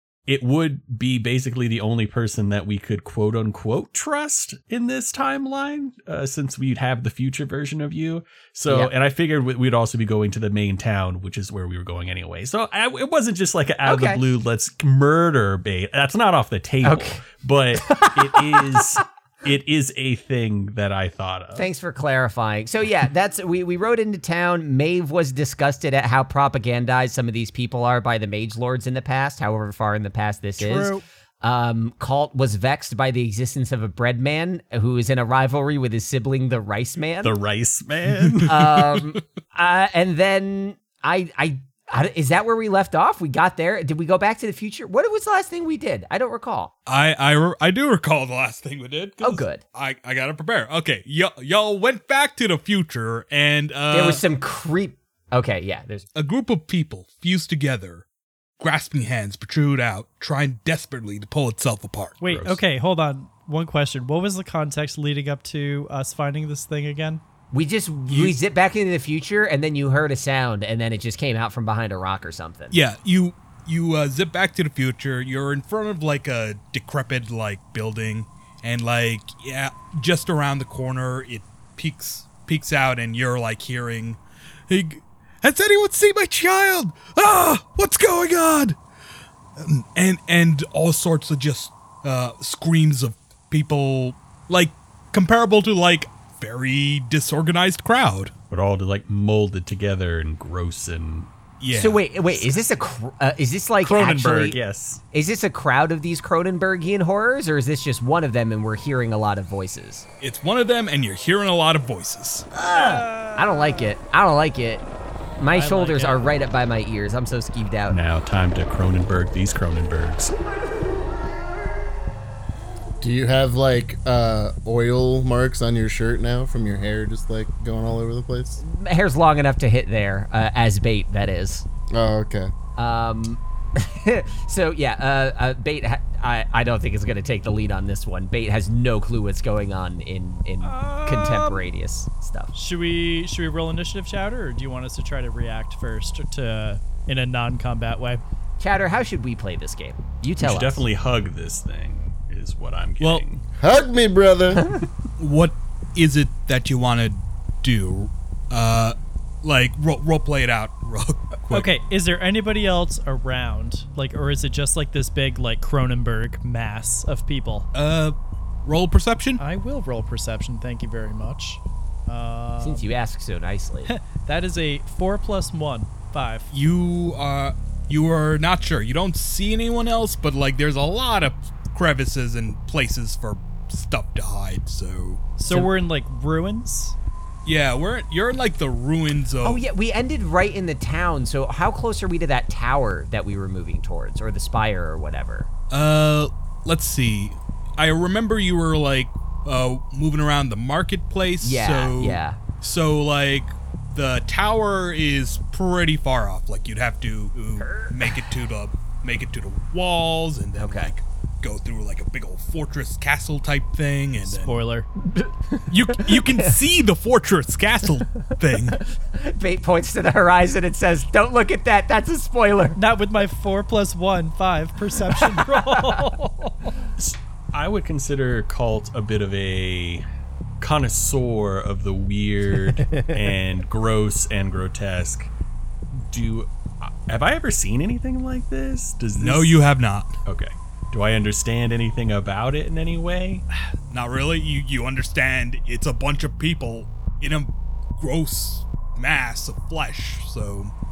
it would be basically the only person that we could quote unquote trust in this timeline, uh, since we'd have the future version of you. So, Yeah. and I figured we- we'd also be going to the main town, which is where we were going anyway. So I, it wasn't just like a out of Okay. the blue, let's murder bait. That's not off the table, Okay. but it is. It is a thing that I thought of. Thanks for clarifying. So yeah, that's we we rode into town. Maeve was disgusted at how propagandized some of these people are by the mage lords in the past, however far in the past this True. is. Um, Colt was vexed by the existence of a bread man who is in a rivalry with his sibling, the rice man. the rice man. um, uh, and then I, I, I, is that where we left off? We got there. Did we go back to the future? What was the last thing we did? I don't recall. I I, re- I do recall the last thing we did. 'cause Oh, good. I I gotta prepare. Okay, y- y'all went back to the future, and uh, there was some creep. Okay, yeah. There's a group of people fused together. Grasping hands protrude out, trying desperately to pull itself apart. Wait, okay, hold on. One question. What was the context leading up to us finding this thing again? We just we zip back into the future, and then you heard a sound, and then it just came out from behind a rock or something. Yeah, you you uh, zip back to the future. You're in front of like a decrepit like building, and like yeah, just around the corner it peeks peeks out, and you're like hearing, hey, g- "Has anyone seen my child? Ah, what's going on?" Um, And and all sorts of just uh, screams of people like comparable to like very disorganized crowd. but all like molded together and gross and Yeah. So wait, wait, is this a cr- uh, is this like Cronenberg, actually yes. is this a crowd of these Cronenbergian horrors, or is this just one of them, and we're hearing a lot of voices? It's one of them, and you're hearing a lot of voices. I don't like it. I don't like it. My shoulders it. are right up by my ears. I'm so skeeved out. Now, time to Cronenberg these Cronenbergs. Do you have like uh, oil marks on your shirt now from your hair, just like going all over the place? My hair's long enough to hit there uh, as bait. That is. Oh, okay. Um, so yeah, uh, uh, Bait. Ha- I I don't think is going to take the lead on this one. Bait has no clue what's going on in in contemporaneous stuff. Should we should we roll initiative chowder or do you want us to try to react first to in a non-combat way? Chatter, how should we play this game? You tell should us. definitely hug this thing, is what I'm getting. Well- Hug me, brother. what is it that you want to do? Uh, like role, role play it out real quick. Okay, is there anybody else around? Like or is it just like this big like Cronenberg mass of people? Uh, roll perception. I will roll perception, thank you very much. Uh, Since you ask so nicely. that is a four plus one, five. You are you are not sure. You don't see anyone else, but like there's a lot of crevices and places for stuff to hide. So So we're in like ruins? yeah, we're you're in like the ruins of. oh yeah, we ended right in the town. So how close are we to that tower that we were moving towards, or the spire, or whatever? Uh, let's see. I remember you were like uh, moving around the marketplace. Yeah, so, yeah. So like the tower is pretty far off. Like you'd have to make it to the make it to the walls and then like go through like a big old fortress castle type thing and then Spoiler. you you can see the fortress castle thing. Fate points to the horizon and says, "Don't look at that. That's a spoiler." Not with my four plus one, five perception roll. I would consider Cult a bit of a connoisseur of the weird and gross and grotesque. Do have I ever seen anything like this? Does this, No, you have not. okay? Do I understand anything about it in any way? Not really. You you understand? It's a bunch of people in a gross mass of flesh. So,